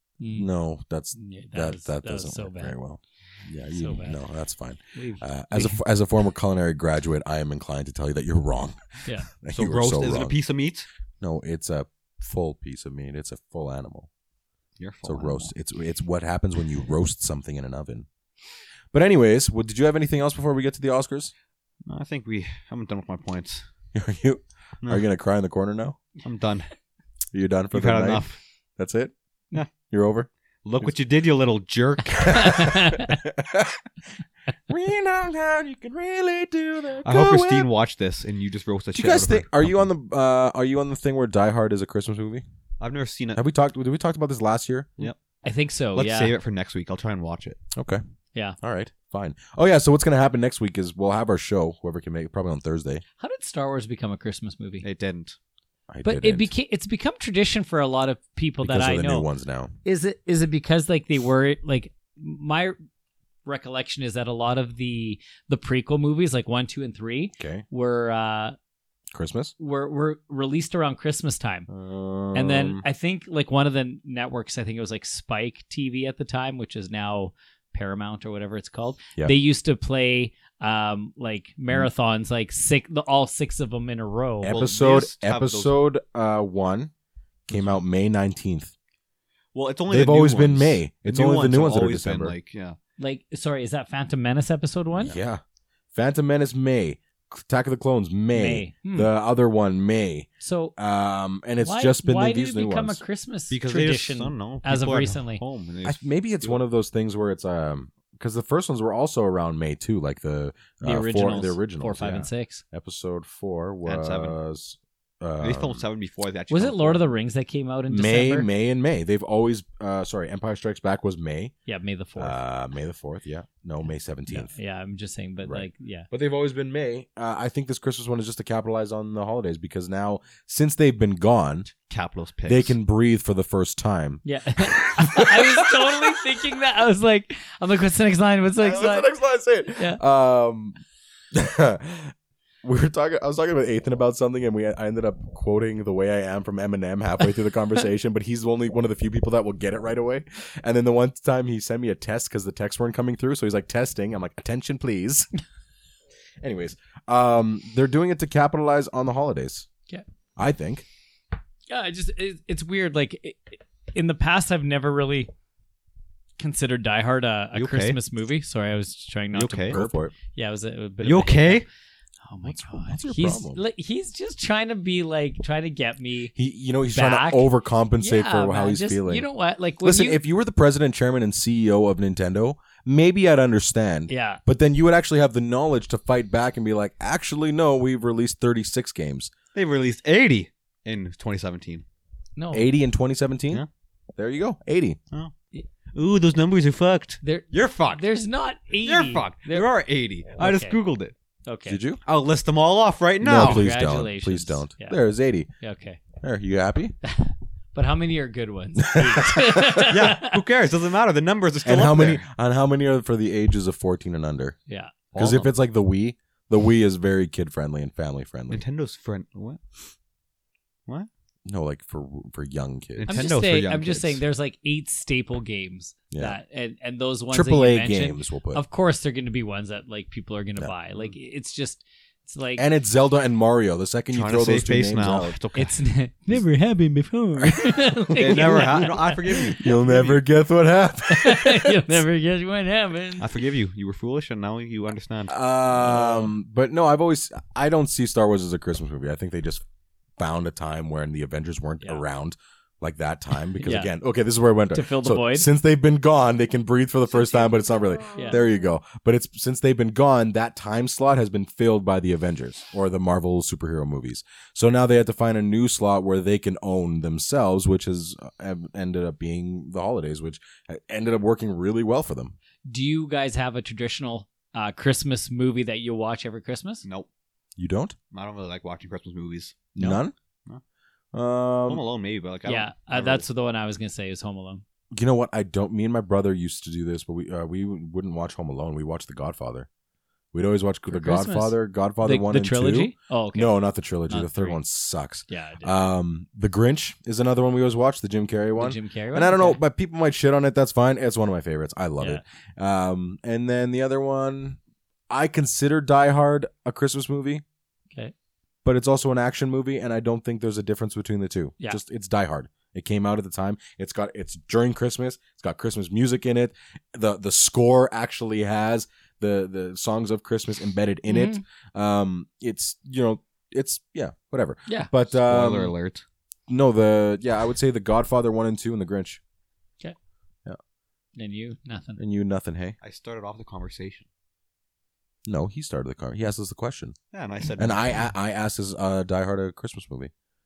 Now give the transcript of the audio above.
Mm. no, that's Yeah, that, that. was, that, was doesn't so work bad. very well. Yeah, you, So bad. no, that's fine. We- Uh, as a as a former culinary graduate, I am inclined to tell you that you're wrong. Yeah. That So you are roast so isn't wrong. a piece of meat. No, it's a full piece of meat. It's a full animal. You're It's a roast. It's it's what happens when you roast something in an oven. But anyways, what, did you have anything else before we get to the Oscars? No, I think we. I'm done with my points. Are you No. are you gonna cry in the corner now? I'm done. You're done for We've the had night? enough. That's it. Yeah. you're over. Look what you did, you little jerk. we know how you can really do that. I hope Go Christine out. watched this and you just roasted Do shit. you out guys of her. think? Are you on the? Uh, are you on the thing where Die Hard is a Christmas movie? I've never seen it. Have we talked? Did we talked about this last year? I think so. Let's yeah. save it for next week. I'll try and watch it. Okay. Yeah. All right. Fine. Oh yeah. So what's gonna happen next week is we'll have our show. Whoever can make it, probably on Thursday. How did Star Wars become a Christmas movie? It didn't. I but it didn't, became it's become tradition for a lot of people because that I of the know. new ones now. Is it is it because like they were like my recollection is that a lot of the the prequel movies like 1, 2 and 3 Okay. were uh Christmas. were were released around Christmas time. Um, And then I think like one of the networks, I think it was like Spike TV at the time, which is now Paramount or whatever it's called. Yeah. Mm-hmm. They used to play um like marathons, like six, the, all six of them in a row. well, episode this have those- episode uh one came out May nineteenth. Well, it's only They've the new always been ones. May. It's new only the have new ones that are always been, December. like, yeah. Like, sorry, is that Phantom Menace episode one? Yeah. Phantom Menace May. Attack of the Clones May. May. Hmm. The other one May. So Um, and it's why, just been why the, these did it new become ones. a Christmas Because they just, I tradition? don't know. as of people are at recently. Home and they I, just- maybe it's one of those things where it's um because the first ones were also around May too, like the uh, the originals, four, the originals, four, five, yeah. and six. Episode four And seven. was. Uh, they filmed seven before they actually. Was it filmed Lord of four. the Rings that came out in May, December? May, and May. They've always, uh, sorry, Empire Strikes Back was May, Yeah, May the fourth. uh, May the fourth. Yeah, no, May yeah, seventeenth. yeah, I'm just saying, but Right. like, yeah, but they've always been May. Uh, I think this Christmas one is just to capitalize on the holidays because now, since they've been gone, Capitalist picks? they can breathe for the first time. yeah. I was totally thinking that. I was like, I'm like, what's the next line? What's the next line? next line? Say it. Yeah. Um, we were talking. I was talking with Ethan about something, and we I ended up quoting "The Way I Am" from Eminem halfway through the conversation. but he's only one of the few people that will get it right away. And then the one time he sent me a test because the texts weren't coming through, so he's like testing. I'm like, attention, please. Anyways, um, they're doing it to capitalize on the holidays. Yeah. I think. Yeah, I just it, it's weird. Like it, in the past, I've never really considered Die Hard a, a You okay? Christmas movie. Sorry, I was trying not You okay? to Go burp. for it. Yeah, it was a, a bit. You of a okay? hiccup. Oh my What's- god. what's your he's problem? li- he's just trying to be like trying to get me. He, you know, he's trying Back. to overcompensate Yeah, for how man, he's just- feeling. You know what? Like when Listen, you, if you were the president, chairman, and CEO of Nintendo, maybe I'd understand. yeah, But then you would actually have the knowledge to fight back and be like, actually, no, we've released 36 games, They released 80 in 2017. no, 80 in 2017. Yeah. There you go, 80. Ooh, those numbers are fucked. there, You're fucked. there's not 80 You're fucked. There are 80. I just Okay. Googled it. Okay. Did you? I'll list them all off right now. please don't. Congratulations. Please don't. Yeah. There's 80. Okay. There, you happy? But how many are good ones? yeah, who cares? Doesn't matter. The numbers are still and up how many? there. And how many are for the ages of 14 and under? Yeah. Because All if of it's like the Wii, the Wii is very kid friendly and family friendly. Nintendo's friend, what? No, like for for young kids. I'm Nintendo's just for saying. young I'm just kids. saying. There's like eight staple games Yeah. that, and and those ones that you Triple A mentioned, games, we'll put. Of course, they're going to be ones that like people are going to Yeah. buy. Like it's just, it's like and it's Zelda and Mario. The second you Trying throw to those save two face names now. out, It's okay. it's never happened before. it never happened. I forgive you. you'll never guess what happened. You'll never guess what happened. I forgive you. You were foolish, and now you understand. Um, but no, I've always I don't see Star Wars as a Christmas movie. I think they just found a time when the Avengers weren't Yeah. around like that time because Yeah. again, okay, this is where I went To fill the So, void. Since they've been gone, they can breathe for the first time, but it's not really. Yeah. There you go. But it's since they've been gone, that time slot has been filled by the Avengers or the Marvel superhero movies. So now they had to find a new slot where they can own themselves, which has uh, ended up being the holidays, which uh, ended up working really well for them. Do you guys have a traditional uh, Christmas movie that you watch every Christmas? Mm, Nope. You don't? I don't really like watching Christmas movies. None? Um, Home Alone, maybe, but like, I yeah, don't, uh, that's the one I was going to say is Home Alone. you know what? I don't. Me and my brother used to do this, but we uh, we wouldn't watch Home Alone. We watched The Godfather. We'd always watch The Christmas. Godfather, Godfather the, one the and trilogy? two. Oh, okay. No, not the trilogy. Not the third three. one sucks. Yeah, I did. Um, The Grinch is another one we always watch. The Jim Carrey the one. Jim Carrey. and I don't know, Okay. but people might shit on it. That's fine. It's one of my favorites. I love Yeah. it. Um, and then the other one, I consider Die Hard a Christmas movie. Okay. But it's also an action movie, and I don't think there's a difference between the two. Yeah. Just it's Die Hard. It came out at the time. It's got it's during Christmas. It's got Christmas music in it. The the score actually has the the songs of Christmas embedded in Mm-hmm. it. Um, it's you know it's yeah whatever. Yeah. But um, Spoiler alert. no the yeah I would say the Godfather one and two and the Grinch. And you, nothing. And you nothing, hey? I started off the conversation. No, he started the car. He asked us the question, Yeah, and I said, and I I- I asked us uh, Die Hard a Christmas movie.